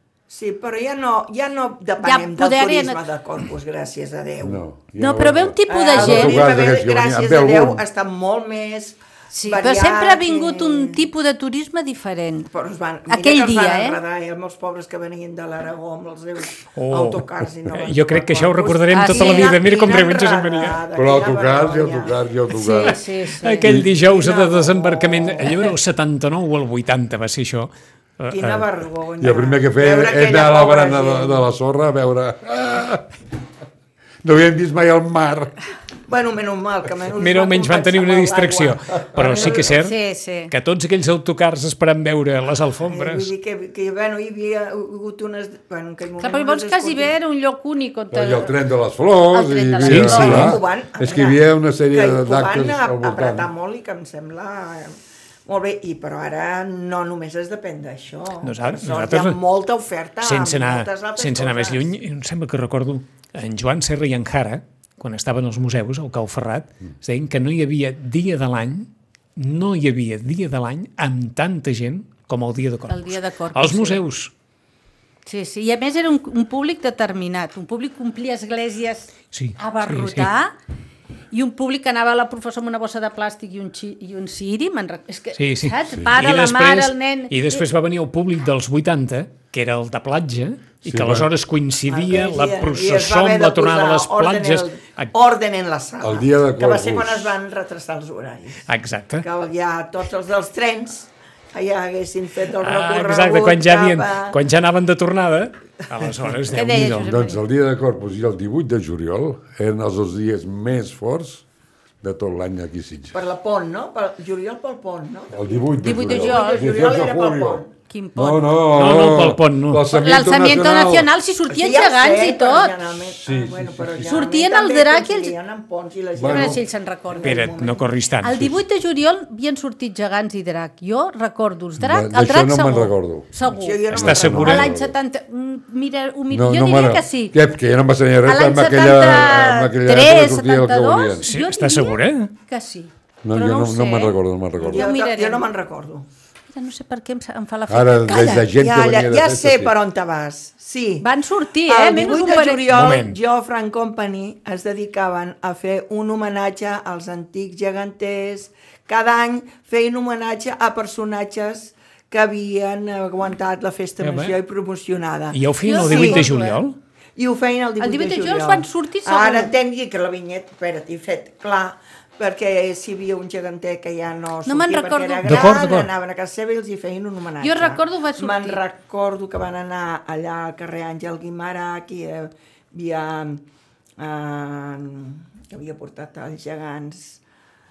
Sí, però ja no, ja no depenem ja del poder- turisme de Corpus, gràcies a Déu. No, ja No, però ve un tipus de Ah, el gent... turisme, Portugal, d'aquests que venien. gràcies Ve a Déu, algun. ha estat molt més Sí, variat. però sempre ha vingut i- un tipus de turisme diferent. Però es van, Aquell mira que es dia, van eh? enredar, eh? Els meus pobres que venien de l'Aragó amb els seus Oh. autocars. I no van Jo crec que això ho Corpus. recordarem Ah, tota la quina- vida. Mira com quina revenges en enredada, venia. Però quina autocars i vergonya. autocars i Sí, autocars. sí, sí. Aquell dijous de Quina desembarcament, vergonya. allò era el 79 o el 80, va ser això. Eh, Quina eh, vergonya. I el primer que feia Veure era aquella anar a la pobra barana de, gent. de la sorra a veure... Ah! No havíem vist mai el mar. Bueno, menys mal, que menys Mira, almenys van tenir una distracció. Però sí que és cert Sí, sí. que tots aquells autocars esperant veure les Vull alfombres... dir que, que bueno, hi havia hagut unes... Bueno, en aquell moment... Clar, però llavors unes quasi bé escoltes- era un lloc únic on... I el tren de les flors... El tren i de hi les havia- flors. Sí, sí. clar, Ho van és que hi havia una sèrie que ho d'actes van al ap- apretar voltant. molt i que em sembla... eh, Molt bé, i però ara no només es depèn d'això. Nosaltres- Per sort, nosaltres- Hi ha molta oferta sense amb anar, moltes altres sense anar més coses. lluny, em sembla que recordo en Joan Serra i en Jara, quan estaven als museus, al Cau Ferrat, es deien que no hi havia dia de l'any, no hi havia dia de l'any amb tanta gent com el dia de Corpus. El dia de Corpus, Als sí. museus. Sí, sí, i a més era un, un públic determinat, un públic que omplia esglésies Sí, a barrotar, i un públic que anava a la professora amb una bossa de plàstic i un, xi, i un ciri, me'n rec- és que, Sí, sí. saps? sí. Pare, la mare, el nen... I després va venir el públic dels 80, que era el de platja, i Sí, que va. aleshores coincidia Aquell la dia, i es va processó haver amb la tornada de posar les platges. Orden, en el, orden en la sala. El dia de Que va ser Corpus. quan es van retrasar els horaris. Oh, Exacte. Que ja tots els dels trens ja haguessin fet el Ah, recorregut exacte, quan ja, havien, cap a- quan ja anaven de tornada, aleshores, Què déu deia, nhi Josep? Doncs el dia de Corpus i el 18 de juliol eren els dos dies més forts de tot l'any aquí a Sitges. Per la pont, no? Per juliol pel pont, no? El 18 de 18 de juliol. juliol. 18 de Era pel juliol. pont. eh, Quin No, pont. No, no, no, pel pont, no. L'alçamiento nacional. si sortien gegants i tot. Sí, sí, Ah, bueno, sí, però sí. Sortien generalment els drac i els- també coincidien amb ponts i la gent... A veure Bueno. si ells se'n recorden. Espera't, no corris tant. El 18 de juliol havien sortit gegants i drac. Jo recordo els drac, De- el d'això drac no me'n segur. recordo. Jo- jo Segur. no Estàs me'n segura? A recordo. l'any 70... mm, Mira, ho miro. No, jo no diria m'agrada. que sí. Que, que ja no em va ensenyar A res, l'any amb aquella, amb aquella època 73, sortia el que 72, volien. Sí, jo estàs diria segura? Que sí. No, però jo ho no, no sé, me'n eh? recordo, no me'n recordo. ho Jo, ta- jo mirarem. no me'n recordo. Mira, no sé per què em, sa- em fa la feina. Ara, des de gent Ja, que ja, venia de ja festa, sé sí. per on te vas. Sí. Van sortir, eh? El Menys 18 un de parell. juliol, Moment. Geoff and Company es dedicaven a fer un homenatge als antics geganters. Cada any feien homenatge a personatges que havien aguantat la festa Eh, bé. major i promocionada. I ho feien Jo el sí. 18 de juliol? I ho feien el 18, El 18 de juliol juliol. van sortir segur. Ara entengui que la vinyeta, espera't, i fet, clar, perquè si hi havia un geganter que ja no sortia me'n perquè recordo. era gran, D'acord, d'acord. anaven a casa seva i els hi feien un homenatge. Jo recordo va sortir. Me'n recordo que van anar allà al carrer Àngel Guimarà, que hi havia... Eh, que havia portat els gegants...